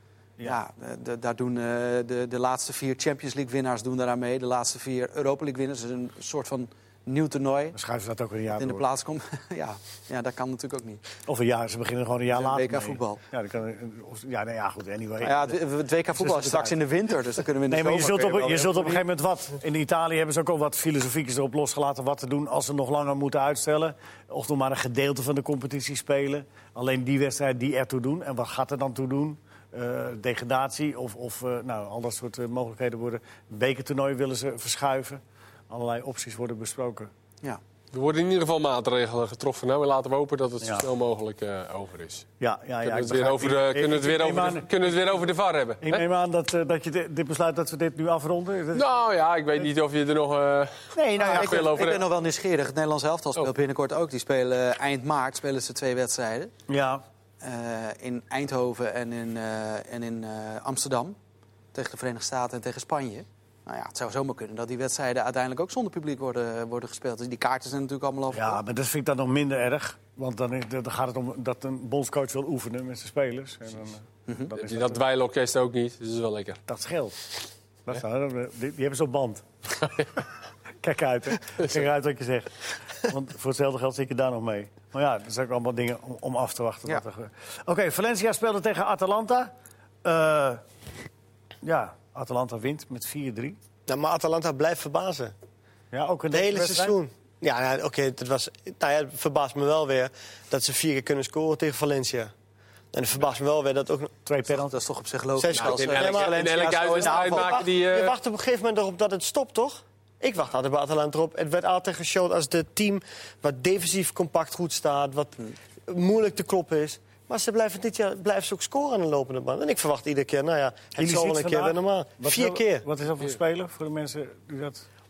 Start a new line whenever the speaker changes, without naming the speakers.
Ja, eh, de- daar doen eh, de, de laatste vier Champions League winnaars doen daaraan mee. De laatste vier Europa League winnaars. Dus een soort van nieuw toernooi.
Dan schuiven ze dat ook weer een jaar
dat in de
door.
plaats komt. ja, ja, dat kan natuurlijk ook niet.
Of een jaar, ze beginnen gewoon een jaar
Een
later.
WK
mee.
voetbal.
Ja, dan kan, eh, of- ja, nee, ja, goed, anyway.
Maar ja, het, het WK voetbal is straks in de winter, dus dan kunnen we in de
Dus Nee, maar je
zomer
zult, op,
kun
je
wel
zult
weer-
op een gegeven moment wat. In Italië hebben ze ook al wat filosofiekjes erop losgelaten... wat te doen als ze nog langer moeten uitstellen. Of nog maar een gedeelte van de competitie spelen. Alleen die wedstrijd die ertoe doen. En wat gaat er dan toe doen? Eh, degradatie of, of eh, nou, al dat soort eh, mogelijkheden worden. Bekertoernooi willen ze verschuiven. Allerlei opties worden besproken.
Ja.
Er worden in ieder geval maatregelen getroffen. Nou, en laten we hopen dat het zo
Ja.
snel mogelijk eh, over is.
Ja, ja, Nou ja.
Kunnen we
ik
het weer
begrijp-
over de-
ik-
kunnen we het
ik-
weer
ik neem
over de-
aan-
kunnen we het weer over de VAR hebben?
Ik
hè?
neem aan dat, eh, dat je dit, dit besluit dat we dit nu afronden. Dat-
Nou ja, ik weet niet of je er nog... eh,
nee, nou ja,
ik
Ik,
goed.
wil
ben,
over-
ik ben nog wel nieuwsgierig. Het Nederlands elftal speelt
Oh.
binnenkort ook. Die spelen eh, eind maart spelen ze twee wedstrijden.
Ja,
Eh, in Eindhoven en in, eh, en in eh, Amsterdam. Tegen de Verenigde Staten en tegen Spanje. Nou ja, het zou zomaar kunnen dat die wedstrijden uiteindelijk ook zonder publiek worden, worden gespeeld. Dus die kaarten zijn natuurlijk allemaal over.
Ja, maar dat vind ik dan nog minder erg. Want dan, is- dan gaat het om dat een bondscoach wil oefenen met zijn spelers. En dan, eh,
Mhm.
dan is
dat dweilorkest ook niet, dus dat is wel lekker.
dat scheelt. Dat is nou- die, die hebben zo'n band. Kijk uit, hè. Kijk uit wat je zegt. Want voor hetzelfde geld zit je daar nog mee. Maar ja, er zijn ook allemaal dingen om, om af te wachten.
Ja.
wat er gebeurt. Oké, Valencia speelde tegen Atalanta. Eh, ja, Atalanta wint met 4-3.
Nou, maar Atalanta blijft verbazen.
Ja, ook een
Het hele seizoen. Ja, nou, oké, dat was. Nou ja, het verbaast me wel weer dat ze vier keer kunnen scoren tegen Valencia. En het verbaast me wel weer dat ook. nog-
Twee
Dat
penalty.
is toch op zich logisch.
Zes-
als,
In
eh,
Ja, maar
elke, in elke
Valencia is
uitwedstrijd
Nou,
maken die...
wacht-
eh,
Je wacht op een gegeven moment erop dat het stopt, toch? Ik wacht altijd bij Atalanta erop. Het werd altijd geshowd als het team wat defensief compact goed staat, wat
Hmm.
moeilijk te kloppen is. Maar ze blijven dit jaar blijven ze ook scoren aan de lopende band. En ik verwacht iedere keer, nou ja, het
Jullie
zal wel
ziet
een keer weer
vandaag-
normaal.
Wat
Vier
is dat-
keer.
Wat is dat voor een speler voor de mensen die dat...